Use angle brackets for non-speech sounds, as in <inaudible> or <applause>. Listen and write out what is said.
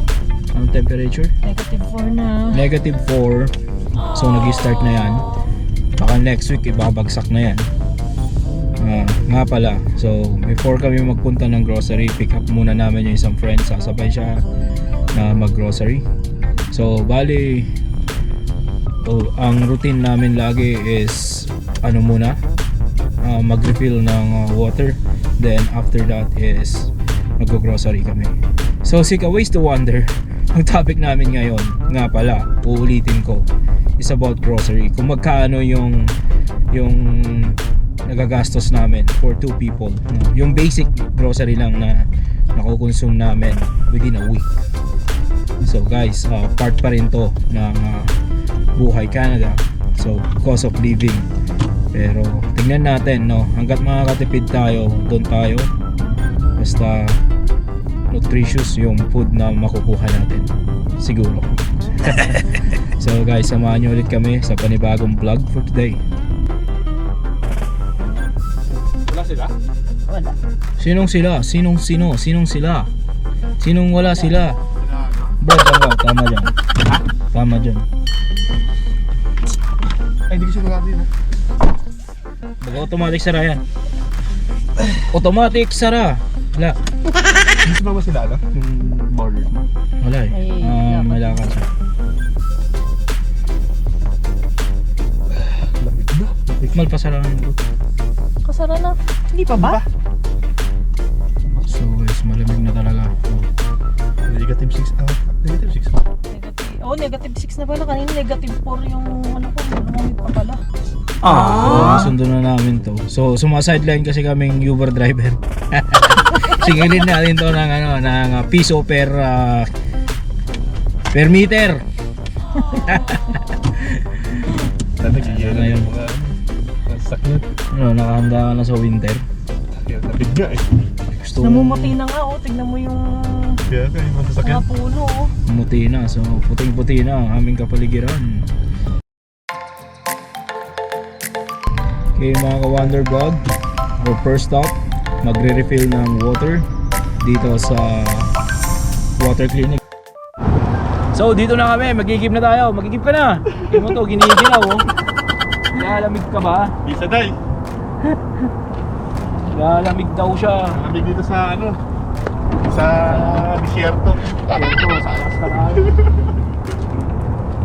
Ang temperature? Negative 4 na. negative 4 so nag-start na yan. Baka next week ibabagsak na yan Nga pala. So before kami magpunta ng grocery pick up muna namin yung isang friend. Sasabay siya na mag grocery so bali oh, ang routine namin lagi is ano muna? Ah, mag refill ng ah, water. Then after that is mag grocery kami. So Sika ways to wonder <laughs> ang topic namin ngayon nga pala uulitin ko is about grocery. Kung magkano yung yung nagagastos namin for two people. No? yung basic grocery lang na nakukonsume namin within a week. So guys uh, part pa rin to ng uh, buhay Canada. So cost of living. Pero tingnan natin no? Hanggat makakatipid tayo doon tayo. Basta nutritious yung food na makukuha natin. Siguro. <laughs> So guys samahan nyo ulit kami sa panibagong vlog for today sila? Wala. Sinong sila? Sinong sino? Sinong sila? Sinong wala sila? Ba, tama, tama dyan. Tama dyan. Ay, hindi ko sigurado yun. ah. Mag-automatic sara yan. Automatic sara. Wala. Hindi ba ba sila, ano? Yung border. Wala eh. Ay, Ah, lakad. may lakad siya. Lamig na. Malpasara ng ito. Kasara na. Hindi pa ba? So guys, malamig na talaga. Negative 6. Ah, negative 6. Negative. Oh, negative 6 na pala. Kanina negative 4 yung ano ko. Lumamig pa pala. Ah. So, sundo na namin to. So, sumasideline kasi kaming Uber driver. <laughs> Singilin natin to ng ano, ng uh, piso per ah, per meter. <laughs> <laughs> Sana nagigyan na yung mga sakit. Ano, nakahanda ka na sa winter. Kaya lamig nga eh. Gusto Namumuti na nga. Oh, tignan mo yung Kaya yung masasakit. mga puno. Oh. Muti na. So, puting-puti na ang aming kapaligiran. Okay mga ka-Wonder Vlog, our first stop, magre-refill ng water dito sa water clinic. So dito na kami, magigib na tayo. Magigib ka na. Hindi mo to, giniginaw oh. Nilalamig ka ba? Isa day. Nilalamig <laughs> daw siya. Lamig dito sa ano. Sa desierto. Ito, sa Alaska tayo.